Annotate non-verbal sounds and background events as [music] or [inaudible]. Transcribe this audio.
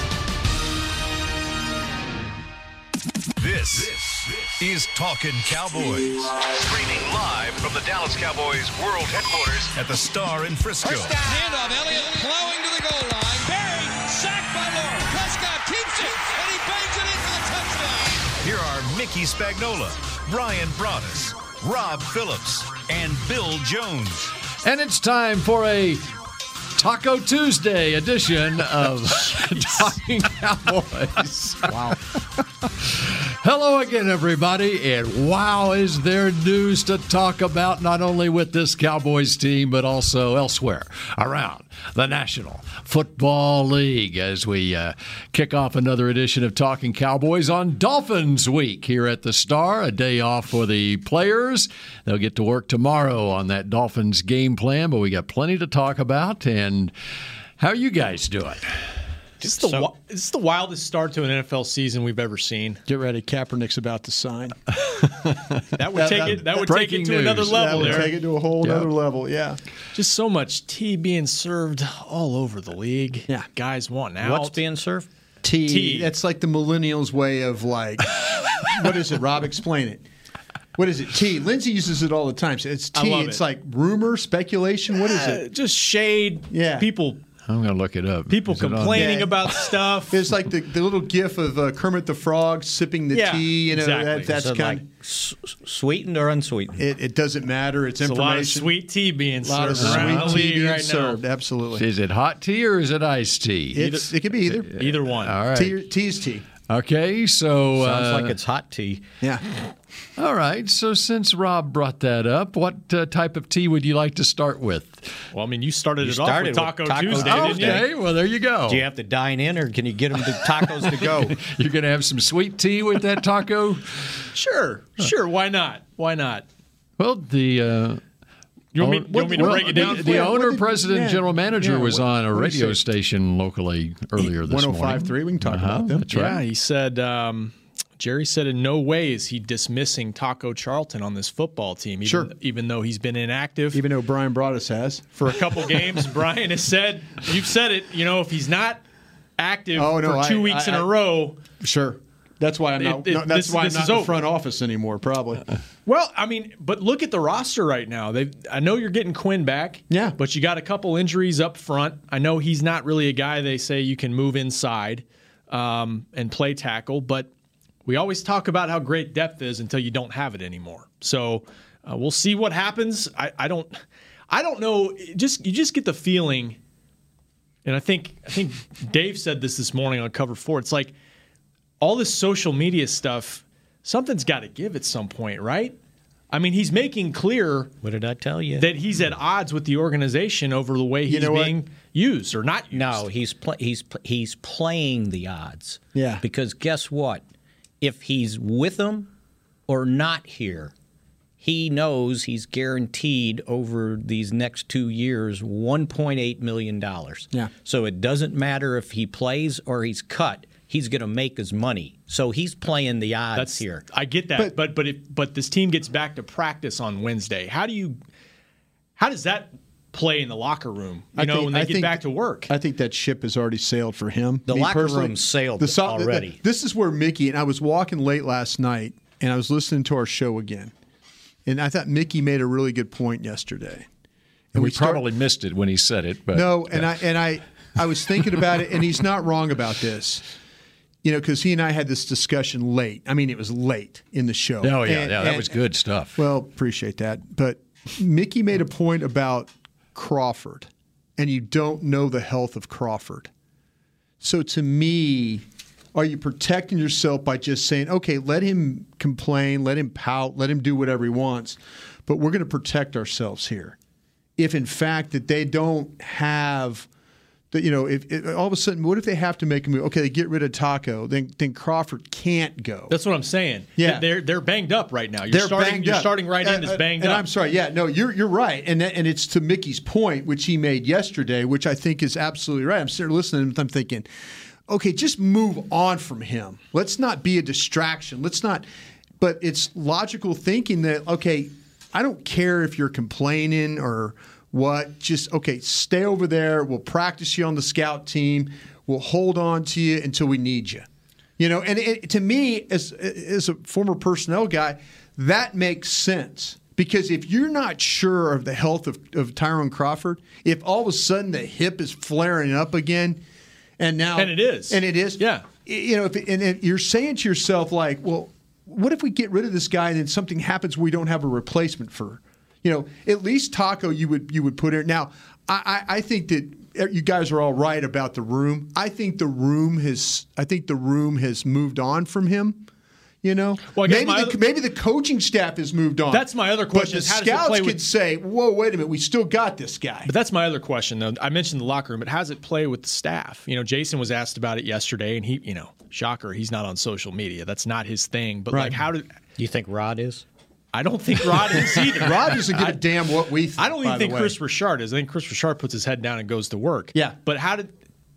This is Talkin' Cowboys. Streaming live from the Dallas Cowboys World Headquarters at the Star in Frisco. Handoff, Elliott plowing to the goal line. Buried, sacked by Lawrence. Prescott keeps it, and he bangs it in for the touchdown. Here are Mickey Spagnola, Brian Broaddus, Rob Phillips, and Bill Jones. And it's time for a Taco Tuesday edition of [laughs] Talking Cowboys. Wow. Hello again, everybody, and wow, is there news to talk about not only with this Cowboys team, but also elsewhere around the National Football League as we uh, kick off another edition of Talking Cowboys on Dolphins Week here at the Star, a day off for the players. They'll get to work tomorrow on that Dolphins game plan, but we got plenty to talk about. And how you guys doing? This is the So- wi- this is the wildest start to an NFL season we've ever seen. Get ready, Kaepernick's about to sign. That would take it. That would take breaking it to another news. level. That would there. take it to a whole Yeah. other level. Yeah. Just so much tea being served all over the league. Yeah. guys want out. What's being served? T. Tea. That's like the millennials' way of like, what is it, Rob? Explain it. What is it? Tea. Lindsay uses it all the time. So it's I tea. love It's it. like rumor, speculation. What is Uh, it? just shade. Yeah. people I'm going to look it up. people Is it on- complaining Yeah. [laughs] about stuff. It's like the, the little gif of uh, Kermit the Frog sipping the Yeah, tea. You know, exactly. that, that's So kind. like s- sweetened or unsweetened? it, it doesn't matter. It's There's a lot of information. sweet tea being A lot of served around the sweet tea league being right served. Absolutely. Is it hot tea or is it iced tea? It's, it could be either. now. Either one. All right. Tea, or- tea is tea. Okay, so Sounds uh, like it's hot tea. Yeah. all right. So since Rob brought that up, what uh, type of tea would you like to start with? Well, I mean, you started You it started with off with Taco Taco, Tuesday, Oh, Tuesday. didn't you? okay, well there you go. Do you have to dine in, or can you get them the tacos to [laughs] go? You're gonna have some sweet tea with that taco. Sure, sure. Why not? Why not? well, the. Uh, You Oh, want me, own- you want me to well, break it the- down? The, for you? what owner, did- president, yeah. general manager Yeah, was what- on a what did he radio say? station locally earlier this morning. 105.3, we can talk about them. That's Yeah, right. he said. Um, Jerry said, "In no way is he dismissing Taco Charlton on this football team. Even, Sure. even though he's been inactive Even though Brian Broadus has. for a couple [laughs] games, Brian has said, "You've said it. You know, if he's not active Oh, no, for two I- weeks I- in a I- row, Sure. That's why I'm not. It- it- no, that's this- why this I'm is not in over. the front office anymore. Uh, Probably. Well, I mean, but look at the roster right now. They, I know you're getting Quinn back. Yeah. But you got a couple injuries up front. I know he's not really a guy they say you can move inside um, and play tackle, but we always talk about how great depth is until you don't have it anymore. So uh, we'll see what happens. I, I don't, I don't know. It Just you just get the feeling, and I think I think Dave said this this morning on Cover Four. It's like all this social media stuff, something's got to give at some point, right? I mean, he's making clear What did I tell you? that he's at odds with the organization over the way he's know what? being used or not used. no, he's pl- he's pl- he's playing the odds. Yeah. Because guess what? If he's with them or not here, he knows he's guaranteed over these next two years $1.8 million. Yeah. So it doesn't matter if he plays or he's cut, he's going to make his money. So he's playing the odds that's here. I get that, but but but, if, but this team gets back to practice on Wednesday. How do you? How does that play in the locker room? You I know, think- when they I get think- back to work. I think that ship has already sailed for him. The Me locker personally, room sailed already. this is where Mickey and I was walking late last night, and I was listening to our show again, and I thought Mickey made a really good point yesterday. And we, we start- probably missed it when he said it, but No, and I and I I was thinking about it, and he's not wrong about this. You know, because he and I had this discussion late. I mean, it was late in the show. Oh yeah, And- yeah, that and- was good stuff. Well, appreciate that. But Mickey made a point about Crawford, and you don't know the health of Crawford. So to me, are you protecting yourself by just saying, okay, let him complain, let him pout, let him do whatever he wants, but we're going to protect ourselves here? If in fact that they don't have that you know, if, if all of a sudden, what if they have to make a move? Okay, they get rid of Taco, then then Crawford can't go. that's what I'm saying. Yeah. they're they're banged up right now. You're They're starting. banged you're up. starting right in Uh, is uh, banged and up. I'm sorry. Yeah, no, you're you're right, and that, and it's to Mickey's point, which he made yesterday, which I think is absolutely right. I'm sitting there listening, and I'm thinking, okay, just move on from him. Let's not be a distraction. Let's not. But it's logical thinking that okay, I don't care if you're complaining or what. Just okay, stay over there. We'll practice you on the scout team. We'll hold on to you until we need you. You know, and it, to me, as as a former personnel guy, that makes sense because if you're not sure of the health of, of Tyrone Crawford, if all of a sudden the hip is flaring up again, and now And it is. and it is, Yeah. y- You know, if, and, and you're saying to yourself like, well, what if we get rid of this guy and then something happens we don't have a replacement for? You know, at least Taco you would you would put in. Now, I, I, I think that er, you guys are all right about the room. I think the room has I think the room has moved on from him. You know, Well, I guess maybe my the, other- maybe the coaching staff has moved on. That's my other question But is the how does it scouts play could with- say, "Whoa, wait a minute, we still got this guy." [laughs] But that's my other question, though. I mentioned the locker room, but how's it play with the staff? You know, Jason was asked about it yesterday, and he, you know, shocker, he's not on social media. That's not his thing. But like, how did? You think Rod is? I don't think Rod is either. [laughs] Rod doesn't give a damn what we. Think, I don't by the even think way. Chris Richard is. I think Chris Richard puts his head down and goes to work. Yeah. But how did?